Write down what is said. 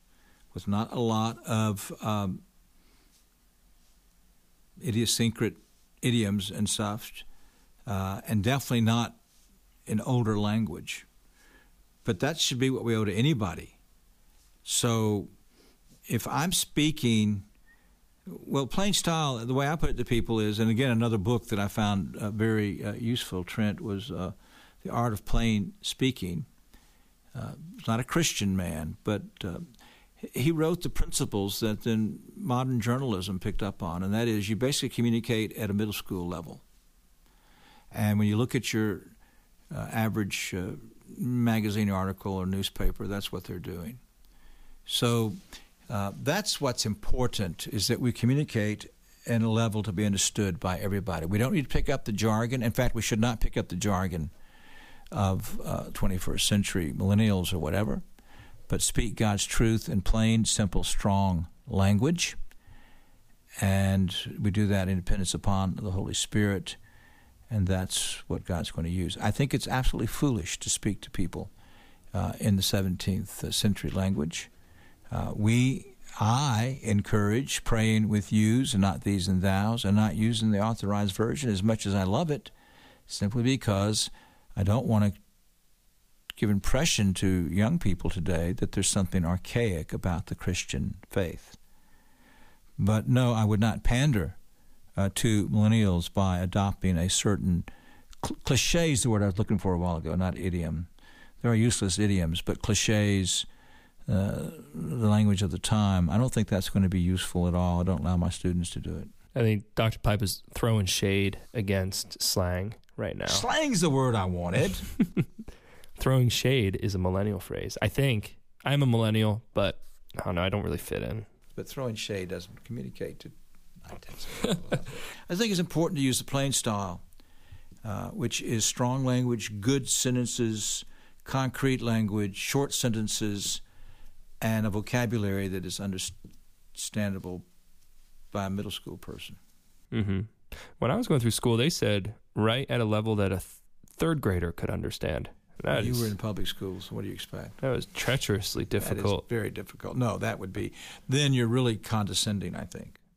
with not a lot of um, idiosyncratic idioms and stuff, uh, and definitely not an older language. But that should be what we owe to anybody. So if I'm speaking well, plain style, the way I put it to people is, and again, another book that I found uh, very uh, useful, Trent, was uh, The Art of Plain Speaking. Uh, not a Christian man, but uh, he wrote the principles that then modern journalism picked up on, and that is you basically communicate at a middle school level. And when you look at your uh, average magazine article or newspaper, that's what they're doing. So uh, that's what's important is that we communicate in a level to be understood by everybody. We don't need to pick up the jargon. In fact, we should not pick up the jargon of uh, 21st century millennials or whatever, but speak God's truth in plain, simple, strong language. And we do that in dependence upon the Holy Spirit, and that's what God's going to use. I think it's absolutely foolish to speak to people uh, in the 17th century language. Uh, we, I encourage praying with yous and not these and thous, and not using the authorized version as much as I love it, simply because I don't want to give impression to young people today that there's something archaic about the Christian faith. But no, I would not pander uh, to millennials by adopting a certain cl- cliche is the word I was looking for a while ago, not idiom. There are useless idioms, but cliches, uh, the language of the time, I don't think that's going to be useful at all. I don't allow my students to do it. I think Dr. Pipa is throwing shade against slang right now. Slang's the word I wanted. throwing shade is a millennial phrase. I think I'm a millennial, but I don't know. I don't really fit in. But throwing shade doesn't communicate to. I think it's important to use the plain style, uh, which is strong language, good sentences, concrete language, short sentences, and a vocabulary that is understandable by a middle school person. Mm-hmm. When I was going through school, they said right at a level that a th- third grader could understand. That you is, were in public schools. What do you expect? That was treacherously difficult. very difficult. No, that would be. Then you're really condescending. I think.